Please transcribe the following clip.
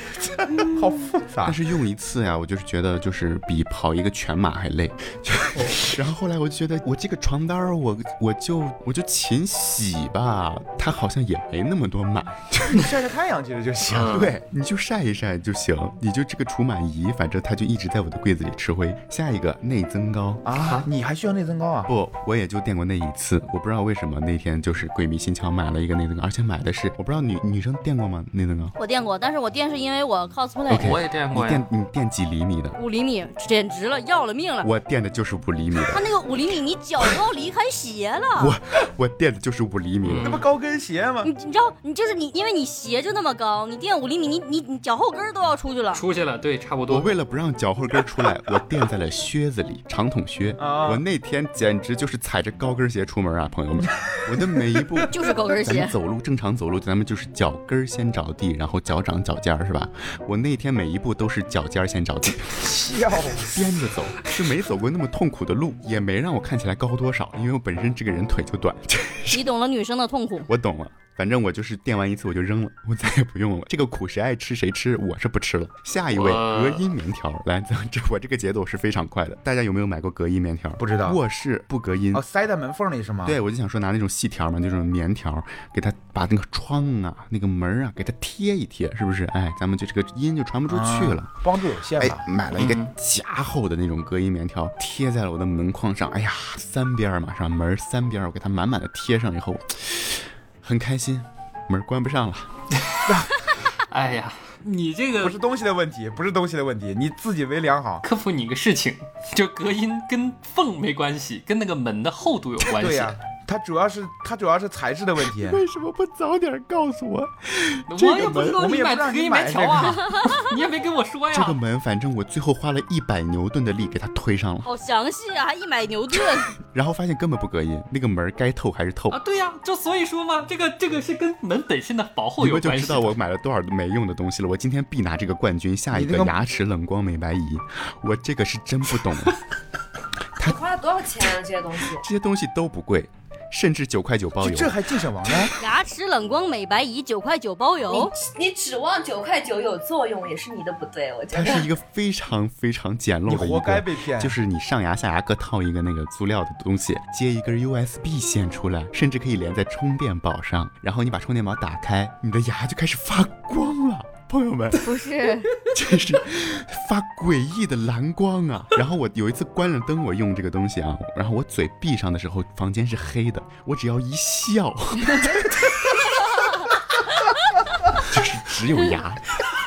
好复杂但。是用一次呀，我就是觉得就是比跑一个全马还 累。就哦然后后来我就觉得我这个床单儿，我我就我就勤洗吧，它好像也没那么多螨，你 晒晒太阳其实就行。嗯对，你就晒一晒就行，你就这个除螨仪，反正它就一直在我的柜子里吃灰。下一个内增高。啊，你还需要内增高啊？不，我也就垫过那一次，我不知道为什么那天就是鬼迷心窍买了一个内增高，而且买的是我不知道女女生垫过吗？内增高，我垫过，但是我垫是因为我 OK cosplay 我也垫你过呀垫，你垫几厘米的？五厘米，简直了，要了命了。我垫的就是五厘米他的，那个五厘米，你脚都要离开鞋了。我我垫的就是五厘米那嗯的。不高跟鞋吗你？你知道，你就是你，因为你鞋就那么高，你垫五厘米，你你你脚后跟儿都要出去了。出去了，对，差不我多。为了不让脚后跟出来，我垫在了靴子里，长筒靴。哦啊我那天简直就是踩着高跟鞋出门啊， 朋友们，我的每一步就是高跟咱鞋们，走路正常走路，咱们就是脚跟儿先着地，然后脚掌脚尖儿是吧？我那天每一步都是脚尖儿先着地，要颠着走，就没走过那么痛苦的路，也没让我看起来高多少，因为我本身这个人腿就短。你懂了女生的痛苦。我懂了，反正我就是垫完一次我就扔了，我再也不用了。这个苦谁爱吃谁吃，我是不吃了。下一位哇隔音棉条，来，咱这我这个节奏是非常快的。大家有没有买过隔音棉条？不知道卧室不隔音哦，。塞在门缝里是吗？对，，我就想说拿那种细条嘛，那种棉条，给它把那个窗啊、那个门啊，给它贴一贴，是不是？哎，咱们就这个音就传不出去了。帮助有限哎吧。，买了一个夹厚的那种隔音棉条，贴在了我的门框上。哎呀，三边儿嘛，上门儿三边儿，我给它满满的贴上以后，很开心，门儿关不上了。哎呀，你这不个是东西的问题，不是东西的问题，你自己为良好。科普你个事情，就隔音跟缝没关系，跟那个门的厚度有关系。对呀、它主要是它主要是材质的问 题。为什么不早点告诉我？我也不知道我们你也不买让隔你音买这棉条啊， 你也没跟我说呀。这个门，反正我最后花了一百牛顿的力给它推上了，好详细啊，还一买牛顿，然后发现根本不隔音，那个门儿该透还是透啊，。对呀、就所以说嘛，这个这个是跟门本身的薄厚你有们就关知系道的。我买了多少没用的东西了。我今天必拿这个冠军，下一你个那个牙齿冷光美白仪，我这个是真不懂啊。 你花了多少钱啊？这些东西？这些东西都不贵，甚至九块九包这邮。这还进什么呢？牙齿冷光美白仪九块九包邮。你指望九块九有作用也是你的不对，我觉它得。是一个非常非常简陋你的一活该个。被骗。就是你上牙下牙各套一个那个塑料的东西，接一根 USB 线出来，甚至可以连在充电宝上。然后你把充电宝打开，你的牙就开始发光了，朋友们。不是， 真是发诡异的蓝光啊！然后我有一次关了灯，我用这个东西啊，然后我嘴闭上的时候，房间是黑的，我只要一笑， 就是只有牙，